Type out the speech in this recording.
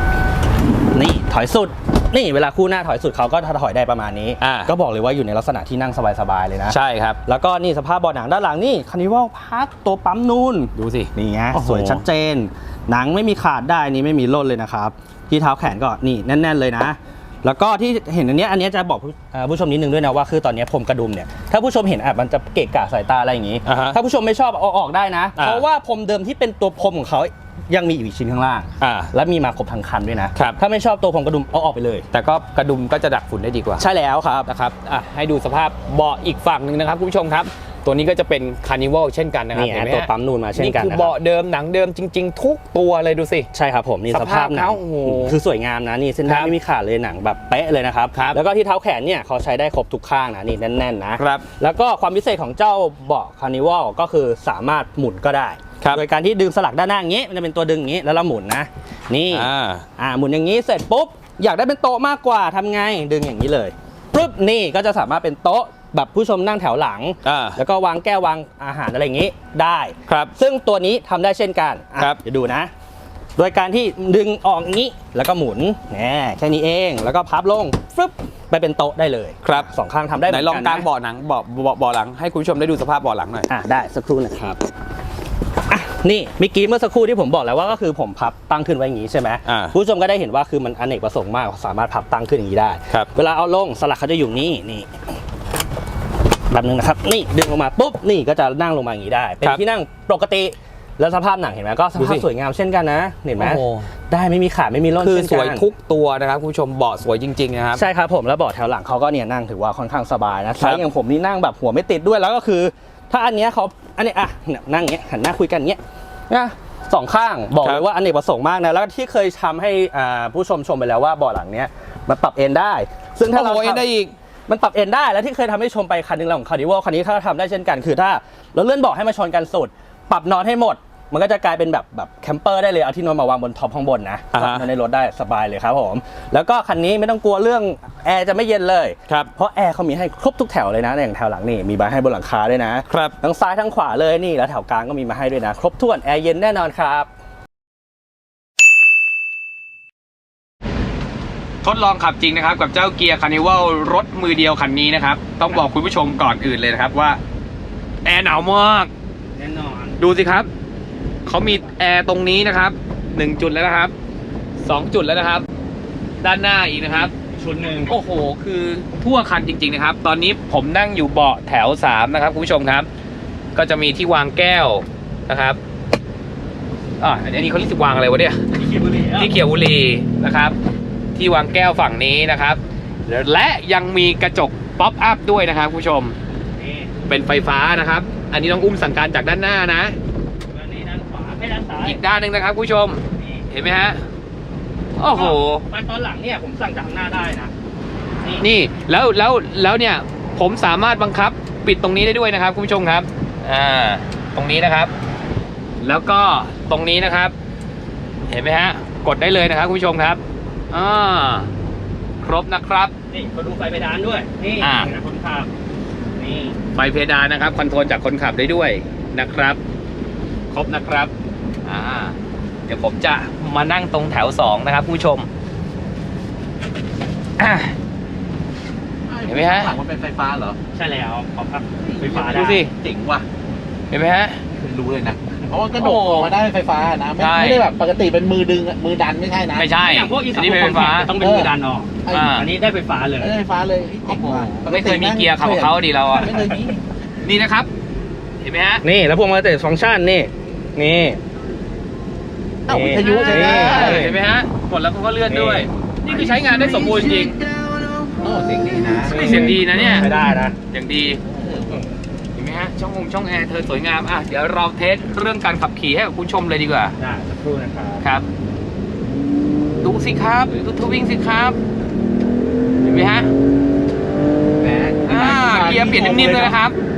ถอยสุด นี่เวลาคู่หน้าถอยสุดเขาก็ถอยได้ประมาณนี้ อ่า ก็บอกเลยว่าอยู่ในลักษณะที่นั่งสบายๆเลยนะ ใช่ครับ แล้วก็นี่สภาพเบาะหนังด้านหลังนี่คานิวัลพาร์ตัวปั๊มนูนดูสิ นี่ไงโอ้โห สวยชัดเจน หนังไม่มีขาดได้นี่ไม่มีร่นเลยนะครับ ที่เท้าแขนก็นี่แน่น ๆ เลยนะ แล้วก็ที่เห็นอันเนี้ยอันเนี้ยจะบอกผู้เอ่อผู้ชมนิดนึงด้วยนะว่าคือตอนเนี้ยผมกระดุมเนี่ยถ้าผู้ชมเห็นอะมันจะเกะกะสายตาอะไรอย่างงี้ อ่าฮะถ้าผู้ชมไม่ชอบเอาออกได้นะ อ่า เพราะว่าพรมเดิมที่เป็นตัวพรมของเขายังมีอยู่อีกชิ้นข้างล่าง อ่า และมีมาครบทั้งคันด้วยนะครับ ถ้าไม่ชอบตัวพรมกระดุมเอาออกไปเลย แต่ก็กระดุมก็จะดักฝุ่นได้ดีกว่า ใช่แล้วครับ นะครับอะให้ดูสภาพเบาะอีกฝั่งหนึ่งนะครับคุณผู้ชมครับ ตัวนี้ก็จะเป็นคาร์นิวัลเช่นกันนะครับนี่เห็นไหมฮะตัวฮะปั๊มนูนมาเช่นนี่กันคือนะครับ เบาะเดิมหนังเดิมจริง ๆ ทุกตัวเลยดูสิ ใช่ครับผมนี่สสภาภาพพหนัเขางโอ้โหคือสวยงามนะนี่เส้นครัได้บไม่มีขาดเลยหนังแบบเป๊ะเลยนะครับ ครับ แล้วก็ที่เท้าแขนเนี่ยเขาใช้ได้ครบทุกข้างนะนี่แน่นๆนะ ครับ แล้วก็ความพิเศษของเจ้าเบาะคาร์นิวัลก็คือสามารถหมุนก็ได้ ครับโดยการที่ดึงสลักด้านหน้าอย่างนี้มันจะเป็นตัวดึงอย่างนี้แล้วเราหมุนนะ นี่อ่า อ่าหมุนอย่างนี้เสร็จปุ๊บอยากได้เป็นโต๊ะมากกว่าทำไงดึงอย่างนี้เลยปุ๊บนี่ก็จะสามารถเป็นโต๊ะ แบบผู้ชมนั่งแถวหลัง อ่า แล้วก็วางแก้ววางอาหารอะไรอย่างนี้ได้ ครับ ซึ่งตัวนี้ทำได้เช่นกันอะครับ เดี๋ยวดูนะ โดยการที่ดึงออกงี้แล้วก็หมุนแหน่แค่นี้เองแล้วก็พับลงฟึบไปเป็นโต๊ะได้เลยครับสองข้างทำได้ไหนลองกลางบเบาะหนังเบาะเบาะเบาะหลังให้คุณผู้ชมได้ดูสภาพเบาะหลังหน่อย อะได้สักครู่นะครับอะนี่เมื่อกี้เมื่อสักครู่ที่ผมบอกแล้วว่าก็คือผมพับตั้งขึ้นไว้อย่างนี้ใช่ไหมอ่าผู้ชมก็ได้เห็นว่าคือมันอเนกประสงค์มากสามารถพับตั้งขึ้นอย่างนี้ได้ ครับ เวลาเอาลงสลักเขาจะอยู่นี่นี่ แบบนึงนะครับ นี่ดึงลงมาปุ๊บนี่ก็จะนั่งลงมาอย่างนี้ได้ เป็นครับที่นั่งปกติแล้วสภาพหนังเห็นไหมก็สดูภาสิพสวยงามเช่นกันนะเห็นไหมโอ้โหได้ไม่มีขาดไม่มีร่นคือเช่นสกันวยทุกตัวนะครับคุณผู้ชมเบาะสวยจริงๆนะครับใช่ครับผมแล้วเบาะแถวหลังเขาก็เนี่ยนั่งถือว่าค่อนข้างสบายนะครัไซบส์อย่างผมนี่นั่งแบบหัวไม่ติดด้วยแล้วก็คือ ถ้าอันเนี้ยเขาอันเนี้ยอะเนี่ยนั่งเงี้ยหันหน้าคุยกันเงี้ยนะสองข้างบอกเลยว่าอเนกประสงค์มากนะแล้วที่เคยทำให้อ่าผู้ชมชมไปแล้วว่าเบาะหลังเนี้ยมันปรับเอนได้ ซึ่งถ้าโอ้เราโหเอ็นทำได้อีก มันปรับเอนได้แล้วที่เคยทำให้ชมไปคันหนึงแล้วของคาร์ดิวคันนี้ถ้าทำได้เช่นกันคือถ้าเราเลื่อนเบาะให้มาชนกันสุด ปรับนอนให้หมด มันก็จะกลายเป็นแบบแบบแคมเปอร์ได้เลยเอาที่นอนมาวางบนท็อปข้างบนนะอ่าฮะนอนในรถได้สบายเลยครับผมแล้วก็คันนี้ไม่ต้องกลัวเรื่องแอร์จะไม่เย็นเลยครับเพราะแอร์เขามีให้ครบทุกแถวเลยนะอย่างแถวหลังนี่มีมาให้บนหลังคาด้วยนะครับทั้งซ้ายทั้งขวาเลยนี่แล้วแถวกลางก็มีมาให้ด้วยนะ ครบถ้วนแอร์เย็นแน่นอนครับ ทดลองขับจริงนะครับ กับเจ้าเกียร์คานิวัลรถมือเดียวคันนี้นะครับ ต้องบอกคุณผู้ชมก่อนอื่นเลยนะครับว่า แอร์หนาวมาก แน่นอนดูสิครับ เขามีแอร์ตรงนี้นะครับหนึ่งจุดแล้วนะครับสองจุดแล้วนะครับ ด้านหน้าอีกนะครับ ชุดหนึ่งโอ้โห คือทั่วคันจริง ๆ นะครับ ตอนนี้ผมนั่งอยู่เบาะแถว3นะครับคุณผู้ชมครับ ก็จะมีที่วางแก้วนะครับอ่าอันนี้เขาเรียกวางอะไรวะเนี่ย ที่เขียนบุรีที่เขียวบุหรีนะครับ ที่วางแก้วฝั่งนี้นะครับ และยังมีกระจกป๊อปอัพด้วยนะครับคุณผู้ชมนี่เป็นไฟฟ้านะครับ อันนี้ต้องอุ้มสั่งการจากด้านหน้านะด้านนี้ด้านขวาให้ด้านซ้ายอีกด้านหนึ่งนะครับคุณผู้ชมนี่เห็นไหมฮะ โอ้โหไปตอนหลังเนี่ยผมสั่งจากข้างหน้าได้นะนี่นี่แล้วแล้วแล้วเนี่ยผมสามารถบังคับปิดตรงนี้ได้ด้วยนะครับคุณผู้ชมครับอ่าตรงนี้นะครับ แล้วก็ตรงนี้นะครับ เห็นไหมฮะ กดได้เลยนะครับคุณผู้ชมครับ อ่าครบนะครับ นี่มาดูไฟเพดานด้วย นี่อ่า นะคนขับ นี่ ไฟเพดานนะครับคอนโทรลจากคนขับได้ด้วยนะครับ ครบนะครับอ่าเดี๋ยวผมจะมานั่งตรงแถวสองนะครับคุณผู้ชมอะ เห็นไหมฮะหลังมันเป็นไฟฟ้าเหรอใช่แล้วขอพับไฟฟ้าได้ดูสิ เจ๋งว่ะเห็นไหมฮะรู้เลยนะ เพราะว่ากระดกออกมาได้ไฟฟ้านะไม่ใช่ ไม่ได้แบบปกติเป็นมือดึงอะมือดันไม่ใช่นะ ไม่ใช่อย่างพวกอีอัสานนนี้เป็นไฟฟ้าจะต้องเป็นมือดันออกอ่า อันนี้ได้ไฟฟ้าเลย ไม่ได้ไฟฟ้าเลยเจ๋งว่ะไม่เคยมีเกียร์ขับกับเขาดิเราอะ ไม่เคยมี นี่นะครับ เห็นไหมฮะ นี่แล้วพวงมาลัยฟังก์ชันนี่ นี่เอ้าวิทยุใช่ไหมเห็นไหมฮะ กดแล้วเขาก็เลื่อนด้วย นี่คือใช้งานได้สมบูรณ์จริง โอ้เสียงดีนะ นี่เสียงดีนะเนี่ย ใช้ได้นะ อย่างดีเห็นไหมฮะ ช่ององช่องแอร์เธอสวยงามอะเดี๋ยวเราเทสเรื่องการขับขี่ให้กับคุณชมเลยดีกว่าได้สักครู่นะครับครับ ดูสิครับดูทวิ่งสิครับเห็นไหมฮะแหมอ่าเกียร์เปลี่ยนนิ่มๆเลยนะครับ